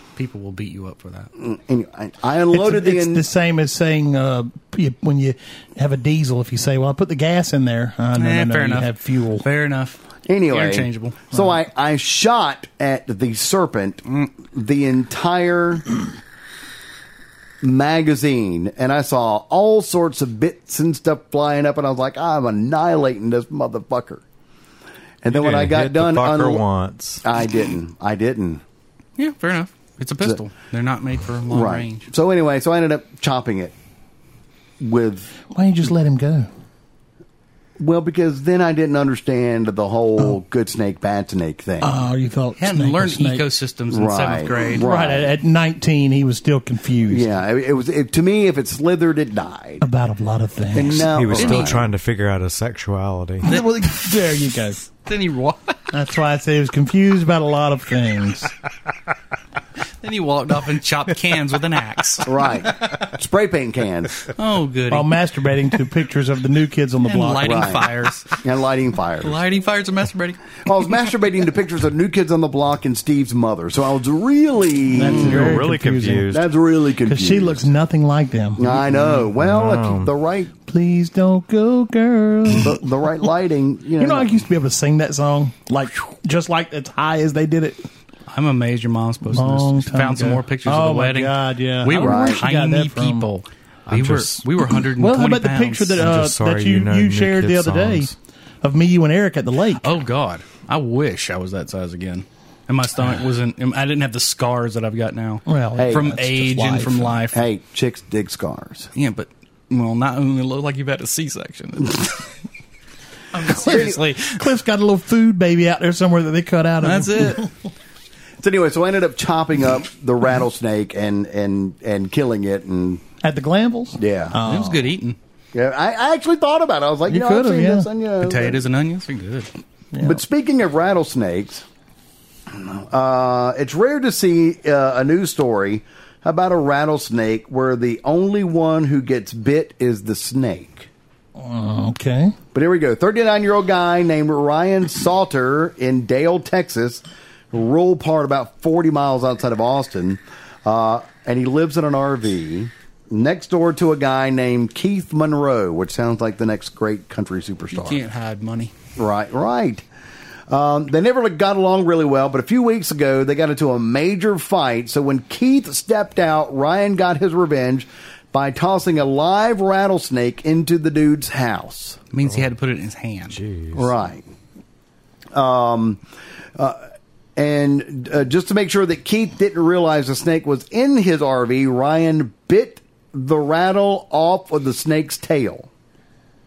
People will beat you up for that. Anyway, I, I It's, unloaded it's the. en- the same as saying uh, you- when you have a diesel, if you say, "Well, I put the gas in there," uh, no, Eh, no, no, fair you enough. have fuel. Fair enough. Anyway, interchangeable. So I, I shot at the serpent mm, the entire magazine, and I saw all sorts of bits and stuff flying up, and I was like, I'm annihilating this motherfucker. And then when I And got hit done, the fucker unlo- once. I didn't. I didn't. yeah, fair enough. It's a pistol. They're not made for long Right. range. So anyway, so I ended up chopping it with. Why don't you just let him go? Well, because then I didn't understand the whole good snake, bad snake thing. Oh, you thought Hadn't snake was learned snake. ecosystems in Right. seventh grade. Right. Right at, at nineteen, he was still confused yeah, it, it was it, to me. If it slithered, it died. about a lot of things. And now He was Didn't still he- trying to figure out his sexuality. Well, there you go. Then he walked. That's why I say he was confused about a lot of things. Then he walked off and chopped cans with an axe. Right. Spray paint cans Oh, goody. While masturbating to pictures of the new kids on the and block. lighting right. fires. and lighting fires. lighting fires and masturbating. I was masturbating to pictures of new kids on the block and Steve's mother, so I was really that's, You Very were really confusing. confused. really Because confused. she looks nothing like them. I know. Well, if you- the right Please don't go, girl. the, the right lighting, you know. You know, I used to be able to sing that song, like just like as high as they did it. I'm amazed your mom's posting Long this. time Found some ago. more pictures Oh, of the my wedding. God, yeah. we I were wonder where she got tiny that from. people. We were just- we were 120 Well, how about pounds. the picture that I'm uh, just sorry that you you know you new shared the kid other day songs. of me, you, and Eric at the lake? Oh God, I wish I was that size again. And my stomach wasn't. I didn't have the scars that I've got now. Well, Hey, from that's just age and life. from life. hey, chicks dig scars. Yeah, but well, not only look like you've had a C-section. I'm seriously, Cliff's got a little food baby out there somewhere that they cut out. Of that's him. it. So anyway, so I ended up chopping up the rattlesnake and and and killing it, and At the Glanville's? yeah, It was good eating. yeah. I, I actually thought about it. I was like, Uh. You you, know, I've could've, seen yeah. this on, you know, Potatoes and onions are good. But speaking of rattlesnakes, uh, it's rare to see uh, a news story about a rattlesnake where the only one who gets bit is the snake. Okay. But here we go. 39 year old guy named Ryan Salter in Dale, Texas, rural part about 40 miles outside of Austin. Uh, and he lives in an RV next door to a guy named Keith Monroe, which sounds like the next great country superstar. Can't hide money. Right, right. Um, they never got along really well, but a few weeks ago they got into a major fight. So when Keith stepped out, Ryan got his revenge by tossing a live rattlesnake into the dude's house. means he had to put it in his hand. Right. Um, uh, and uh, just to make sure that Keith didn't realize the snake was in his RV, Ryan bit the rattle off of the snake's tail.